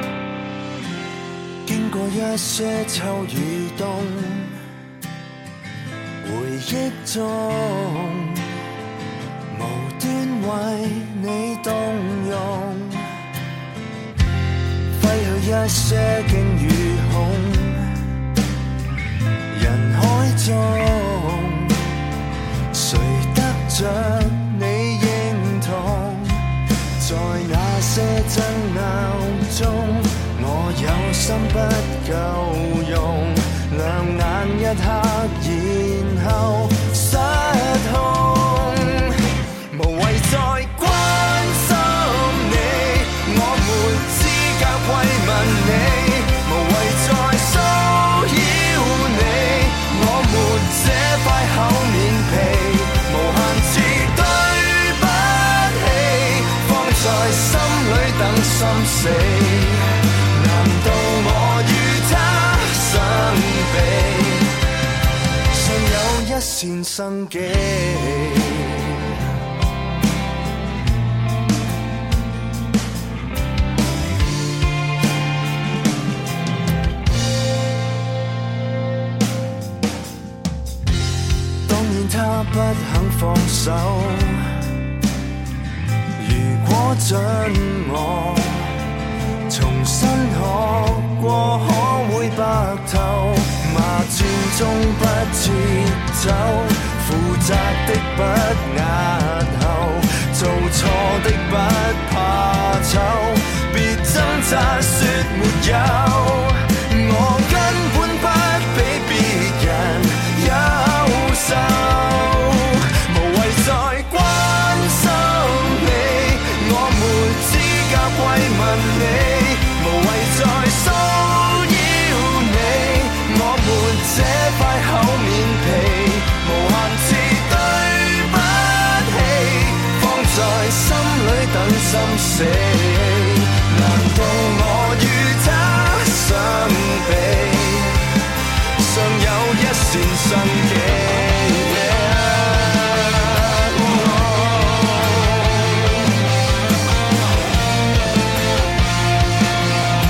經過一些秋與冬，回憶中無端為你動容，揮去一些驚與恐，人海中誰得着你認同？在那些爭拗中，我有心不夠用，兩眼一黑，然後失控，無謂再關心你，我沒資格慰問你，無謂再騷擾你，我沒這塊厚面皮，無限次對。不起，放在心裏等心死。難道我與他相比，尚有一線生機？當然他不肯放手。如果准我重新學過，可會白頭？罵戰中不撤走，負責的不押後，做錯的不怕醜，別掙扎說沒有，我根本不比別人優秀，無謂再關心。你，我沒資格慰問你，無謂再騷擾你，我沒這塊厚面皮，無限次對不起，放在心裏等心死。難道我與他相比，尚有一線生機？